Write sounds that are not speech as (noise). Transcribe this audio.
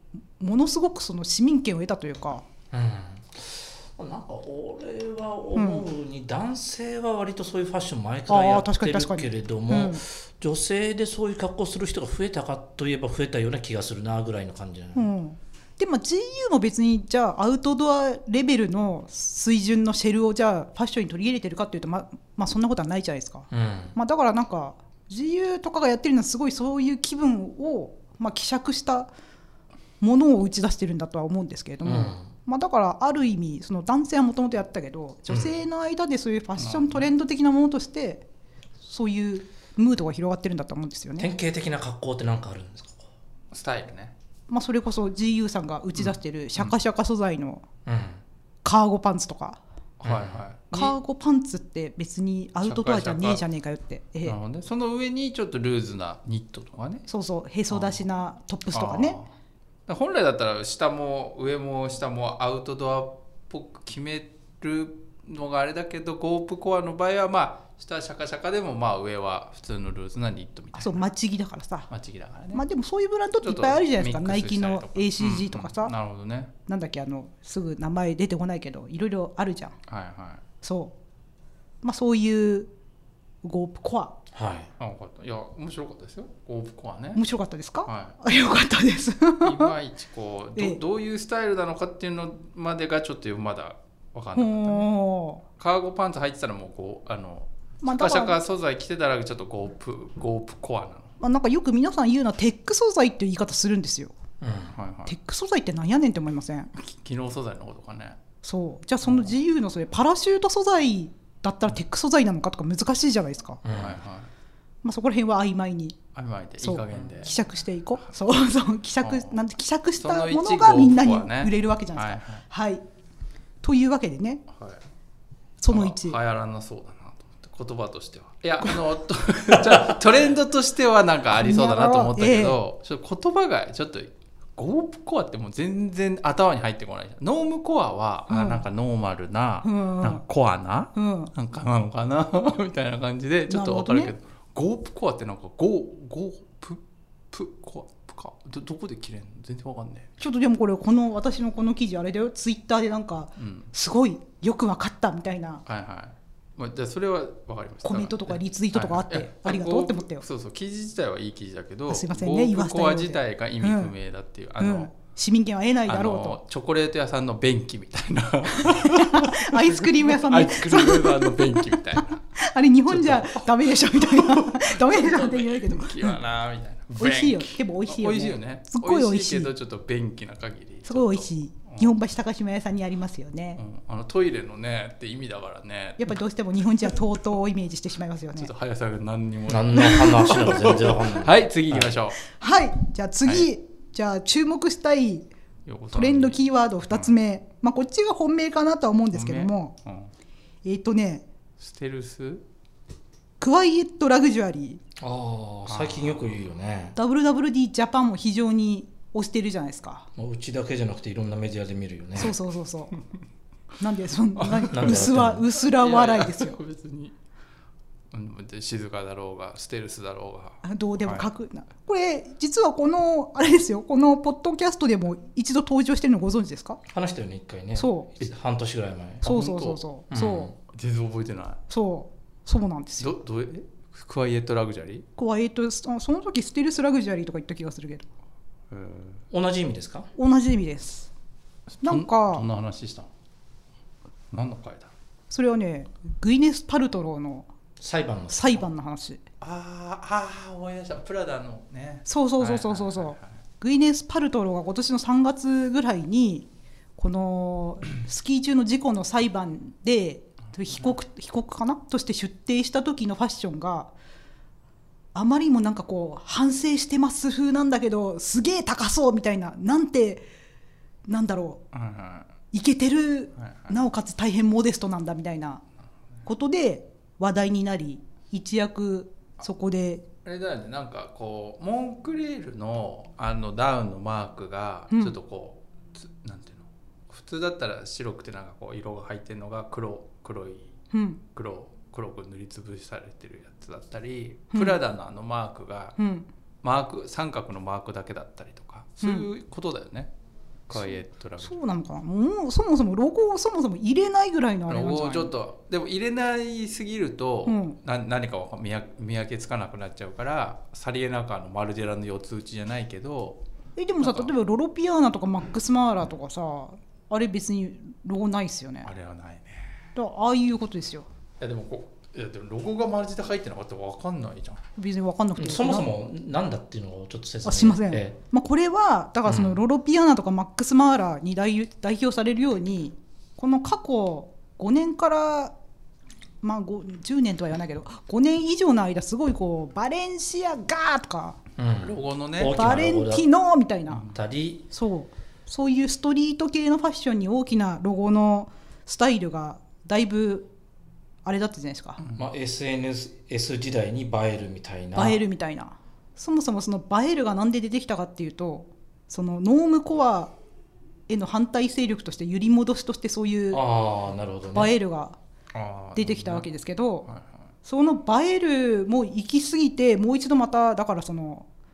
ものすごくその市民権を得たというかうんなんか俺は思うに男性は割とそういうファッション前からあーやって確かるにけれどうもん女性でそういう格好する人が増えたかといえば増えたような気がするなぐらいの感じなのうん、でまあ GU も別にじゃあアウトドアレベルの水準のシェルをじゃあファッションに取り入れてるかっていうとままあそんなことはないじゃないですか、うんまあ、だからなんか GU とかがやってるのはすごいそういう気分を、まあ、希釈したものを打ち出してるんだとは思うんですけれども、うんまあ、だからある意味その男性はもともとやってたけど女性の間でそういうファッショントレンド的なものとしてそういうムードが広がってるんだと思うんですよね。典型的な格好って何かあるんですかスタイルねまあ、それこそ GU さんが打ち出してるシャカシャカ素材のうんカーゴパンツとか、はいはいカーゴパンツって別にアウトドアじゃねえじゃねえかよって、えにえなるほどねその上にちょっとルーズなニットとかねそうそうへそ出しなトップスとかあーねだら本来だったら下も上も下もアウトドアっぽく決めるのがあれだけどゴープコアの場合はまあ下はシャカシャカでもまあ上は普通のルーズなニットみたいそうな待ち着だからさ、間違いだからねまあ、でもそういうブランドっていっぱいあるじゃないですかナイキの ACG とかさ、うんうんなるほどねなんだっけあのすぐ名前出てこないけどいろいろあるじゃんはいはいそうまあそういうゴープコアはいあよかったいや面白かったですよゴープコアね面白かったですか、はあよかったですい、いまいちこ (laughs) うど,、ええどういうスタイルなのかっていうのまでがちょっとまだ分かんなかったねおカーゴパンツ履いてたらもうこうあのー (laughs) まあシャだカシかャらカ素材着てたらちょっとゴープゴープコアなのまあ、なんかよく皆さん言うのはテック素材っていう言い方するんですようんはいはいテック素材ってなんやねんって思いませんき機能素材のことかねそうじゃあその GU のそれパラシュート素材だったらテック素材なのかとか難しいじゃないですか、うんはいはいまあ、そこら辺は曖昧に曖昧でいそうい加減で希釈していこうそうそう希釈うんなんて希釈しそたの一ものがみんなにゴープコアね売れるわけじゃないですかはい、というわけでねはいはいその1あ流行らなそうだなと思って言葉としてはいやあのと (laughs) じゃあトレンドとしてはなんかありそうだなと思ったけど、ちょっと言葉がちょっとゴープコアってもう全然頭に入ってこないノームコアは、あうんなんかノーマルな,、うんうんなんかコアなうんなんかなのかな (laughs) みたいな感じでちょっとわかるけどゴープコアってなんかゴーゴーププコアプカどどこで切れんの全然わかんない、ちょっとでもこれこの私のこの記事あれだよツイッターでなんかうん、すごいよくわかったみたいなはいはい。まあ、じゃあそれは分かりました。コメントとかリツイートとかあってはいはいありがとうって思ったよそうそう、記事自体はいい記事だけど、あすいませんね言わせたよゴうープコアで自体が意味不明だっていう、あうんの、、市民権は得ないあだろのチョコレート屋さんの便器みたいな、うと (laughs) アイスクリーム屋さんアねイスクリーム屋さんの便器みたいな。あれ日本じゃダメでしょみたいなダメでしょって言うけど便器はなみたいな。 (laughs) 美味しいよ便器でも美味しいよね美味しいよね。すっごい美味しいけど、ちょっと便器な限り。すごい美味しい。い日本橋高島屋さんにありますよね、うん、あのトイレのねって意味だからね。やっぱどうしても日本人は TOTO をイメージしてしまいますよちょねっと速さが何にも。何の話 (laughs) なのか全然わかんないはい、次行きましょう。はいじゃあ次、はじゃあ注目したいようこそトレンドキーワード2つ目、まあ、こっちが本命かなとは思うんですけども、本命うんえっ、とねステルスクワイエット・ラグジュアリーああ最近よく言うよ (laughs) ね WWD ジャパンも非常に推してるじゃないですかもううちだけじゃなくていろんなメディアで見るよねそうそうそうそう (laughs) なんでそんななんで薄わ薄ら笑いですよやや別にうんで静かだろうがステルスだろうあどうでも書く、なこれ実はこのあれですよこのポッドキャストでも一度登場してるのご存知ですか話したよね一回ねそう半年ぐらい前そうそうそうそう、うんそうが全然覚えてなそうそうなんですいよどどうえクワイエットラグジュアリークワイエットあその時ステルス・ラグジュアリーとか言った気がするけどえー同じ意味ですか同じ意味ですなんかどどんな話したの何の回だそれはねグイネス・パルトローの裁判の裁判の話あーあー思い出したプラダのねそうそうそうそうそうそう、はいはいはいグイネス・パルトローが今年の3月ぐらいにこのスキー中の事故の裁判で被告被告かなとして出廷した時のファッションがあまりにもなんかこう反省してます風なんだけどすげえ高そうみたいななんてなんだろうはいはいはいイケてるはいはいなおかつ大変モデストなんだみたいなことで話題になり一躍そこであれだよねなんかこうモンクレールのあのダウンのマークがうんちょっとこう、つなんていうの普通だったら白くてなんかこう色が入ってるのが黒黒いうん黒黒く塗りつぶされてるやつだったり、うんプラダのあのマークがうんマーク三角のマークだけだったりとかそういうことだよね、クワイエットラブそうなのかなもうそもそもロゴをそもそも入れないぐらいのあれロなんじゃゴをないちょっとでも入れないすぎると、うんな何かを見分け見分けつかなくなっちゃうからさりげなくあのマルジェラの四つ打ちじゃないけどえでもさなん例かえばロロピアーナとかマックス・マーラーとかさあれ別にロゴないっすよねあれはないねだからああいうことですよいやでもこういやでもロゴがマルジェラ入ってなかったら分かんないじゃん別に分かんなくていいそもそももなんだっていうのをちょっと説明あすいません、えまあ、これはだからそのうんロロピアーナとかマックス・マーラーに代代表されるようにこの過去5年から、まあ、5 10年とは言わないけど5年以上の間すごいこうバレンシアガーとかえロうん、ゴ大のねきなバレンティノーみたいなあったりそうそういうストリート系のファッションに大きなロゴのスタイルがだいぶあれだったじゃないですかまあ、SNS 時代に映えるみたいな映えるみたいなそもそもその映えるがなんで出てきたかっていうとそのノームコアへの反対勢力として揺り戻しとしてそういうああなるほど映ねえるが出てきたわけでですけどはいはいその映えるも行き過ぎてもう一度まただからその